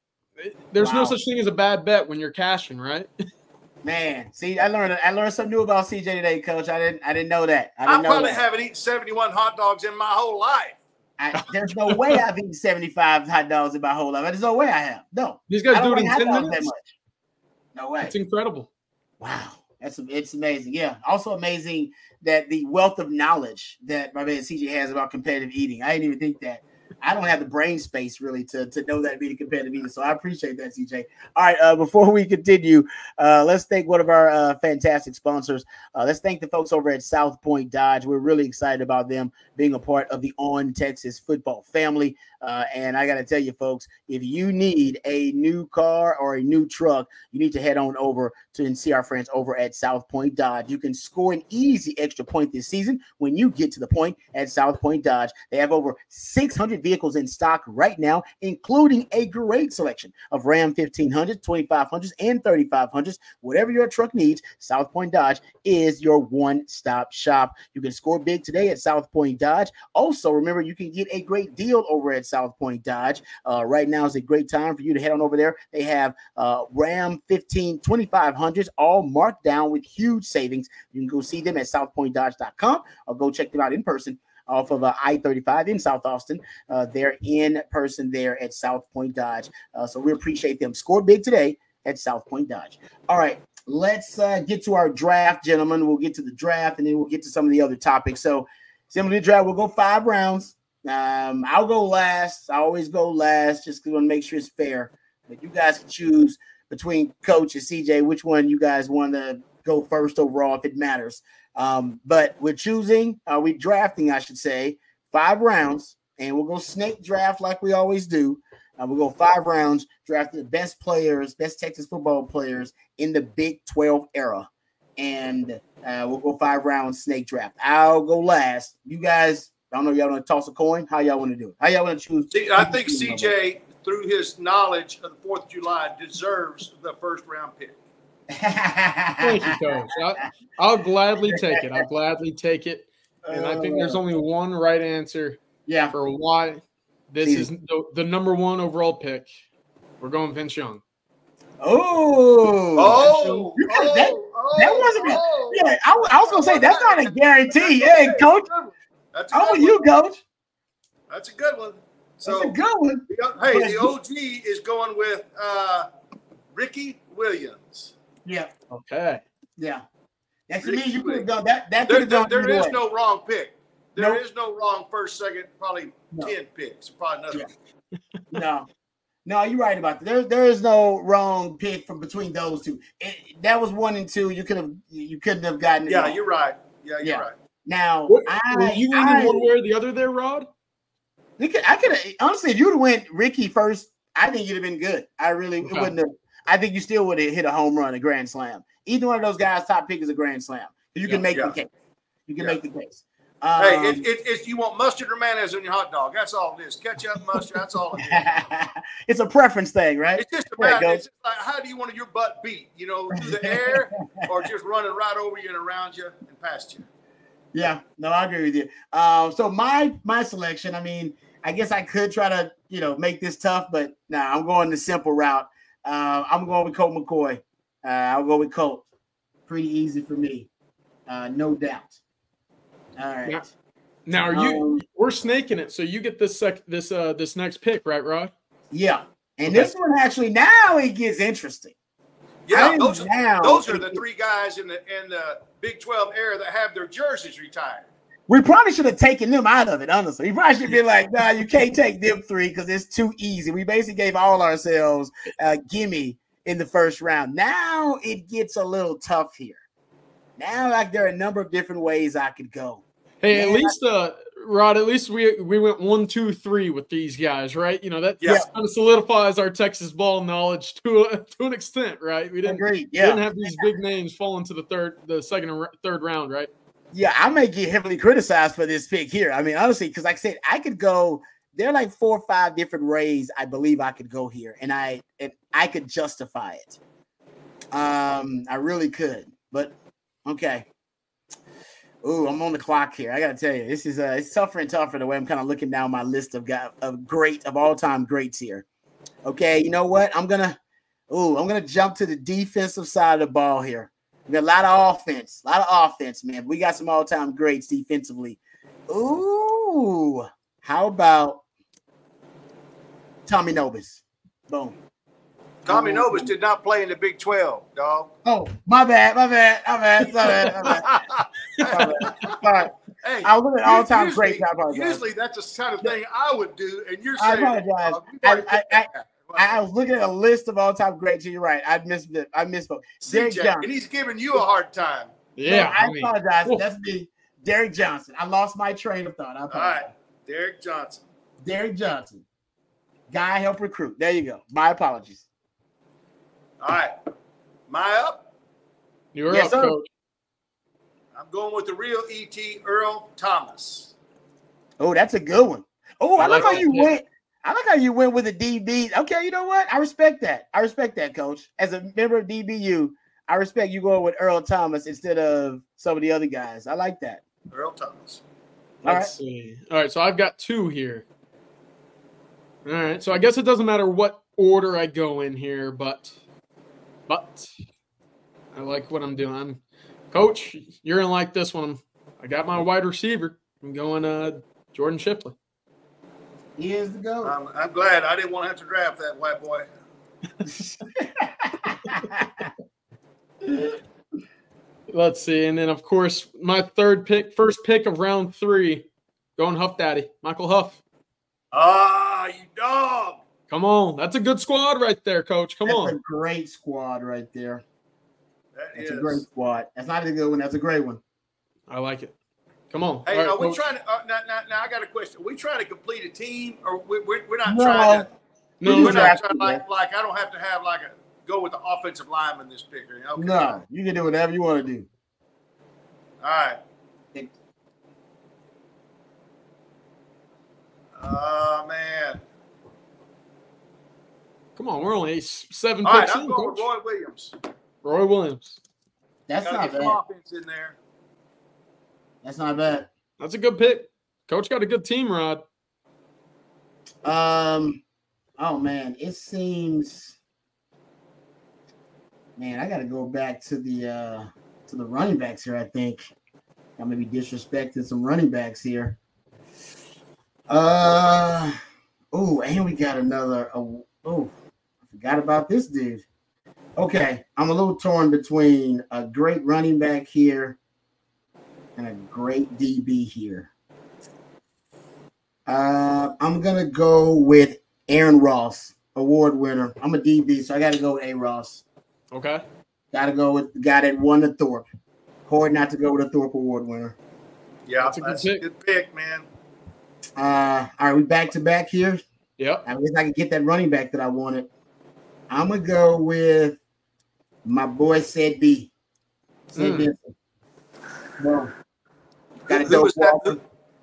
it- there's Wow. no such thing as a bad bet when you're cashing, right? Man, see, I learned I learned something new about CJ today, Coach. I didn't I didn't know that. I I, didn't know probably that. haven't eaten 71 hot dogs in my whole life. I, there's no way I've eaten 75 hot dogs in my whole life. There's no way I have. No. These guys do it in 10 dogs that minutes. No way. It's incredible. Wow. That's it's amazing. Yeah. Also amazing that the wealth of knowledge that my man CJ has about competitive eating. I didn't even think that. I don't have the brain space really to, to know that being competitive eater. So I appreciate that, CJ. All right. Uh, before we continue, uh, let's thank one of our uh, fantastic sponsors. Uh, let's thank the folks over at South Point Dodge. We're really excited about them being a part of the On Texas football family. Uh, and I got to tell you, folks, if you need a new car or a new truck, you need to head on over to and see our friends over at South Point Dodge. You can score an easy extra point this season when you get to the point at South Point Dodge. They have over 600 vehicles in stock right now, including a great selection of Ram 1500s, 2500s, and 3500s. Whatever your truck needs, South Point Dodge is your one stop shop. You can score big today at South Point Dodge. Also, remember, you can get a great deal over at South Point Dodge. Uh, right now is a great time for you to head on over there. They have uh, Ram 15 2500s all marked down with huge savings. You can go see them at southpointdodge.com or go check them out in person off of uh, I-35 in South Austin. Uh, they're in person there at South Point Dodge. Uh, so we appreciate them. Score big today at South Point Dodge. All right, let's uh, get to our draft, gentlemen. We'll get to the draft and then we'll get to some of the other topics. So, similar to the draft, we'll go five rounds. Um, I'll go last. I always go last, just because I want to make sure it's fair. But you guys can choose between Coach and CJ which one you guys want to go first overall if it matters. Um, but we're choosing, uh, we drafting, I should say, five rounds, and we'll go snake draft like we always do. Uh, we'll go five rounds, drafting the best players, best Texas football players in the Big 12 era. And uh, we'll go five rounds snake draft. I'll go last. You guys, I don't know, y'all want to toss a coin? How y'all want to do it? How y'all want to choose? See, I think CJ, through his knowledge of the 4th of July, deserves the first round pick. Thank you, Coach. I'll, I'll, gladly take it. I'll gladly take it. And I think there's only one right answer yeah. for why this is the, the number one overall pick. We're going Vince Young. Oh, oh, oh, that, oh, that wasn't. Oh, yeah, I, I was gonna say that's not a guarantee. Hey, coach. That's a you, coach. That's a good one. So that's a good one. hey, the OG is going with uh, Ricky Williams. Yeah. Okay. Yeah. That's me. You could have done that. That there, there, there is no wrong pick. There nope. is no wrong first, second, probably no. ten picks. Probably nothing. Yeah. no. No, you're right about that. There, there is no wrong pick from between those two. It, that was one and two. You could have, you couldn't have gotten. yeah, you're right. Yeah, you're yeah. right. Now, what, I, you leaning one way or the other there, Rod? Could, I could have honestly, if you would have went Ricky first, I think you'd have been good. I really okay. wouldn't have. I think you still would have hit a home run, a grand slam. Either one of those guys' top pick is a grand slam. You can yeah, make yeah. the case. You can yeah. make the case. Um, hey, it, it, it's you want mustard or mayonnaise on your hot dog. That's all it is. Ketchup, mustard. That's all it is. it's a preference thing, right? It's just about. It it's just like how do you want your butt beat? You know, through the air or just running right over you and around you and past you. Yeah, no, I agree with you. Uh, so my my selection, I mean, I guess I could try to you know make this tough, but nah, I'm going the simple route. Uh, I'm going with Colt McCoy. Uh, I'll go with Colt. Pretty easy for me, uh, no doubt. All right. Now, now are you? Um, we're snaking it, so you get this sec this uh this next pick, right, Rod? Yeah, and okay. this one actually now it gets interesting. Yeah, those, now, those are the three guys in the in the Big Twelve era that have their jerseys retired. We probably should have taken them out of it, honestly. We probably should be like, nah, you can't take them three because it's too easy. We basically gave all ourselves a gimme in the first round. Now it gets a little tough here. Now, like there are a number of different ways I could go. Hey, Man, at least uh Rod, at least we we went one, two, three with these guys, right? You know that yeah. kind of solidifies our Texas ball knowledge to a, to an extent, right? We didn't, Agreed. Yeah. didn't have these big names fall into the third, the second, and third round, right? Yeah, I may get heavily criticized for this pick here. I mean, honestly, because like I said, I could go. There are like four or five different ways I believe I could go here, and I and I could justify it. Um, I really could, but okay. Ooh, I'm on the clock here. I gotta tell you, this is uh, it's tougher and tougher the way I'm kind of looking down my list of guy, of great of all time greats here. Okay, you know what? I'm gonna, ooh, I'm gonna jump to the defensive side of the ball here. We got a lot of offense, a lot of offense, man. We got some all time greats defensively. Ooh, how about Tommy Nobis? Boom. Tommy Nobis did not play in the Big 12, dog. Oh, my bad, my bad, my bad, my bad, my bad. All right. Hey, I was looking at all time great. Usually that's the kind of thing I would do, and you're saying. I apologize. I, I, I, I, was looking at a list of all time greats. You're right. I missed it. I misspoke. Derrick Johnson. And he's giving you a hard time. Yeah. No, I, I mean, apologize. That's me. Derrick Johnson. I lost my train of thought. I apologize. All right. Derrick Johnson. Derrick Johnson. Guy help recruit. There you go. My apologies. All right. My up? You're yes, up, sir. coach. I'm going with the real ET Earl Thomas. Oh, that's a good one. Oh, I, I like how you went. I like how you went with a DB. Okay, you know what? I respect that. I respect that, coach. As a member of DBU, I respect you going with Earl Thomas instead of some of the other guys. I like that. Earl Thomas. All Let's right. see. All right, so I've got two here. All right, so I guess it doesn't matter what order I go in here, but but I like what I'm doing. Coach, you're gonna like this one. I got my wide receiver. I'm going uh Jordan Shipley. He is the goat. I'm, I'm glad I didn't want to have to draft that white boy. Let's see, and then of course my third pick, first pick of round three. Going Huff Daddy, Michael Huff. Ah, you dog. Come on, that's a good squad right there, Coach. Come That's on. a great squad right there. That That's is. a great squad. That's not a good one. That's a great one. I like it. Come on. Hey, All right, are we Coach. trying to? Uh, now, now, now, I got a question. Are we trying to complete a team, or we, we, we're not No. trying to? No, We we're we're not not. have- trying like like I don't have to have like a go with the offensive lineman this picker. Okay. No, you can do whatever you want to do. All right. Oh man. Come on, we're only seven All right, picks I'm going with Roy Williams. Roy Williams. That's Got to not get some bad. offense in there. That's not bad. That's a good pick. Coach got a good team, Rod. Um, oh man, it seems. Man, I got to go back to the uh to the running backs here. I think I may be disrespecting some running backs here. Uh oh, and we got another. Oh, oh, I forgot about this dude. Okay, I'm a little torn between a great running back here and a great DB here. Uh, I'm gonna go with Aaron Ross, award winner. I'm a DB, so I got to go with A. Ross. Okay. Got to go with the guy that won the Thorpe. Hard not to go with a Thorpe Award winner. Yeah, That's that's a a good good, pick. pick, man. Uh, all right, we back to back here. Yep. I guess I can get that running back that I wanted. I'm gonna go with my boy said B. Said Mm. Benson. No. Got to Who go. was that? Walker.